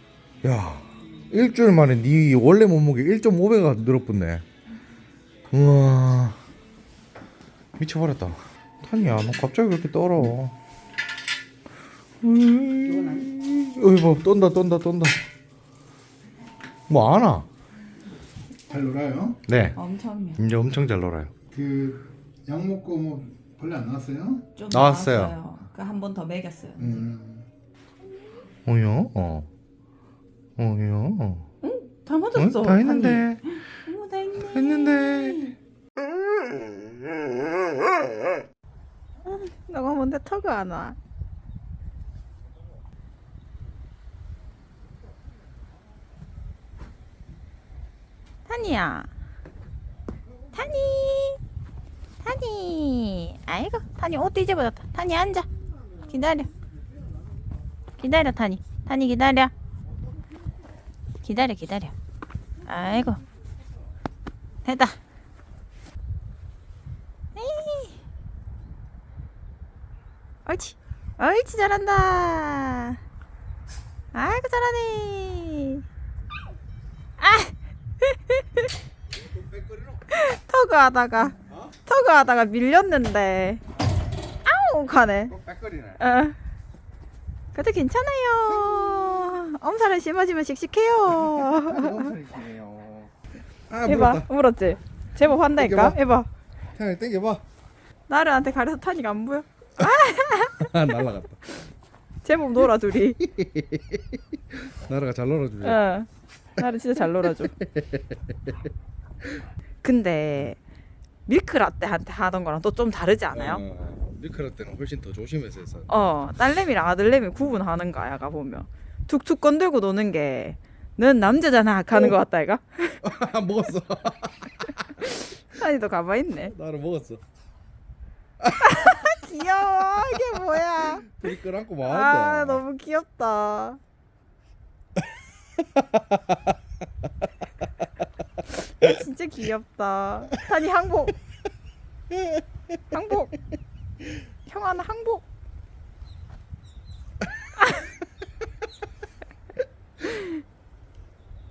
야, 일주일 만에 네 원래 몸무게 1.5배가 늘어붙네. 우와, 미쳐버렸다. 탄이야, 너 갑자기 왜 이렇게 떨어? 어이 봐, 떤다, 떤다, 떤다. 뭐 안아? 잘 놀아요. 네, 엄청요 이제 엄청 잘 놀아요. 그 약 먹고 뭐 벌레 안 나왔어요? 좀 나왔어요. 그한 번 더 먹였어요 음. 어요? 어. 어요? 다 맞았어 응? 다 했는데. 어머 다 했네 했는데. 너가 뭔데 턱을 안 와? 타니야 타니 타니 아이고 타니 옷 뒤집어졌다 타니 앉아 기다려 기다려 타니 타니 기다려. 기다려 기다려. 아이고. 됐다. 에이. 옳지. 옳지 잘한다. 아이고 잘하네. 아. 터그 하다가 터그 하다가 밀렸는데. 아우 가네. 어. 그래도 괜찮아요 엄살은 심어지면 씩씩해요 아, 해봐 물었다. 물었지 제법 한다니까 땡겨봐. 해봐 태양이 땡겨봐. 나르한테 가려서 타니가 안 보여 아, 날라갔다. 제법 놀아 둘이 나라가 잘 놀아주지. 어. 나를 진짜 잘 놀아줘. 근데 밀크라떼한테 하던 거랑 또 좀 다르지 않아요? 어, 밀크라 때는 훨씬 더 조심해서 했어. 어, 딸내미랑 아들내미 구분하는 거야, 아가 보면. 툭툭 건들고 노는 게, 넌 남자잖아, 하는 어. 거 같다, 이가? 먹었어. 아니도 가만히 있네. 나를 먹었어. 귀여워, 이게 뭐야. 둘이 끌안고 아, 마는데. 너무 귀엽다. 진짜 귀엽다. 탄이 항복. 항복. 형아는 항복. 아.